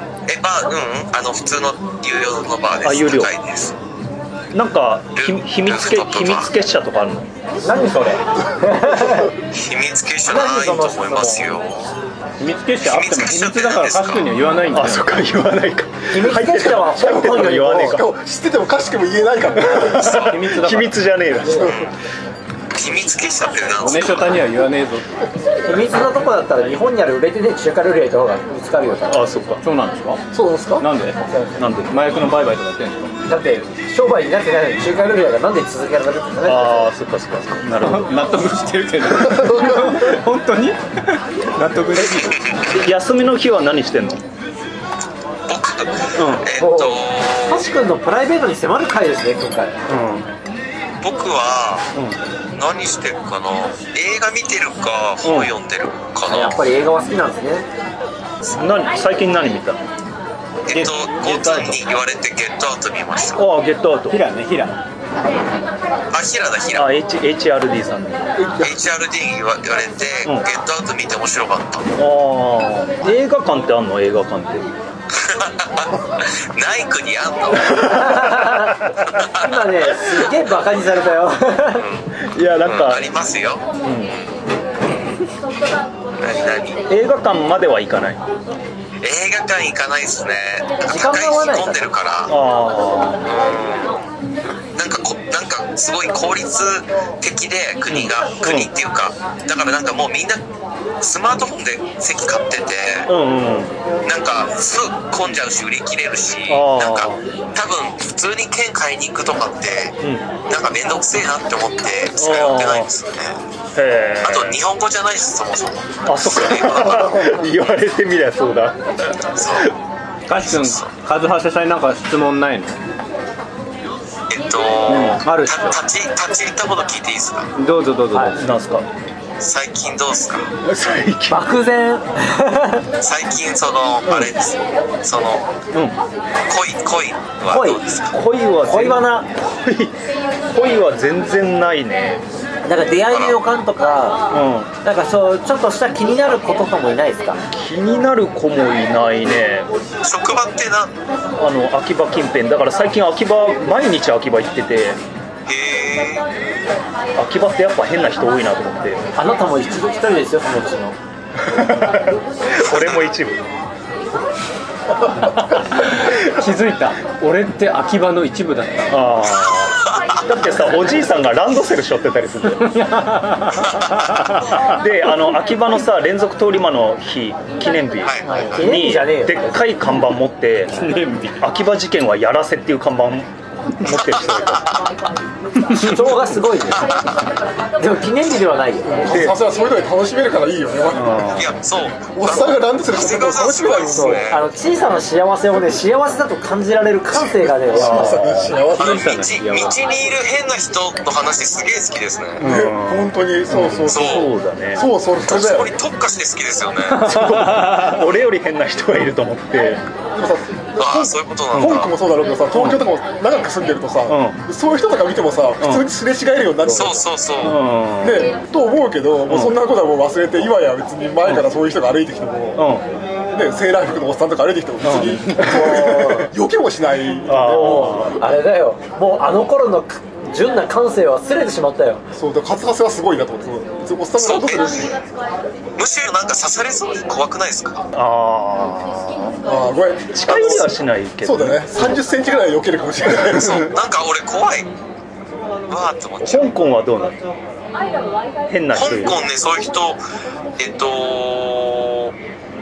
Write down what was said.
バーうんあの普通の有料のバーですあ有料高いですなんかひ秘密け秘密結社とかあるの何それ秘密結社ないと思いますよ秘密結社あっても秘密秘密結だから社って何ですかカシ君には言わないんだよあそっか言わないか秘密結社は入ってるの言わねえしかかも知っててもかしくも言えないから秘密だから秘密じゃねえな秘密結社って何おでねすしかょたには言わねえぞ秘密のとこだったら日本にある売れてねえ中華料理屋行った方が見つかるよ多分あそっかそうなんですかそうですかなんでなんで麻薬の売買とかやってんですかだって商売になってないのに中華料理屋がなんで続けられてるんだねああそっかそっかそっかなるほど納得してるけ ど本当に納得できる休みの日は何してんの僕、えっとカシ君のプライベートに迫る回ですね今回僕は何してるかな映画見てるか本読んでるかな、やっぱり映画は好きなんですね何最近何見たあえっとゲゴッートアウトツンに言われてゲットアウト見ましたあゲットアウトヒラねヒラあヒラだヒラあ H HRD さんのあ HRD に言わ言われて、うんゲットアウト見て面白かった あ映画館ってあんの映画館ってない国あんの今ねすげえバカにされたよいやなんうんかありますよ、何何映画館までは行かない映画館行かないですねなんか時間高いが合わない日混んでるからあなんかこなんかすごい効率的で国が、国っていうかだからなんかもうみんなスマートフォンで席買ってて、あうんうんなんかすぐ混んじゃうし売り切れるしあーなんか多分普通に券買いに行くとかって、なんか面倒くせえなって思って使い寄ってないんですよねへえあと日本語じゃないしそもそもあそっか言われてみりゃそうだそうカシ君カズハシャさんになんか質問ないのえっと、あるっしょた立ち立ち入ったこと聞いていいですかどうぞどうぞどうぞ、なんすか最近どうですか最近 漠然最近そのあれですその、恋恋は恋どうですか恋は恋バナ恋恋は全然ないねなんか出会いの予感とかうんなんかそうちょっとした気になることともいないですか気になる子もいないね職場ってなあの秋葉近辺だから最近秋葉毎日秋葉行っててへえ秋葉ってやっぱ変な人多いなと思ってあなたも一度一人ですよそのうちの俺も一部気づいた俺って秋葉の一部だっああだってさおじいさんがランドセル背負ってたりするんだよたであの秋葉のさ連続通り魔の日記念日はいはいはい記念日にじゃねえよでっかい看板持って念日秋葉事件はやらせっていう看板持ってる人がいた主張がすごいね でも記念日ではないよさすがそういうのが楽しめるからいいよねいやそうおっさんがランドセル長谷川背負ってるのさん楽すしめごなでいいもんすねあの小さな幸せをね幸せだと感じられる感性がね幸あの道せ道にいる変な人の話すげえ好きですね、本当にそうそうそそううそうだねそうそうそれだそこによ特化して好きです よね 俺より変な人がいると思ってでもさああそういうことなん文句だもそうだろうけどさ東京とかも長く住んでるとさ、うそういう人とか見てもさ普通にすれ違えるようになっちゃそううそうそう、うんでと思うけど、もうそんなことはもう忘れて今や別に前からそういう人が歩いてきても、うんね、セーラー服のおっさんとか歩いてきても別に、避けもしないああれだよもうあの頃の純な感性は忘れてしまったよそうだからカツカツはすごいなと思ってそうおっさんがランドセルむしろなんか刺されそうで怖くないですかあああごめん近寄りはしないけそどうだね3 0センチぐらいは避けるかもしれないそうなんか俺怖いわーって思っちゃう香港はどうなの変な人い香る港ね、そういう人、えっと、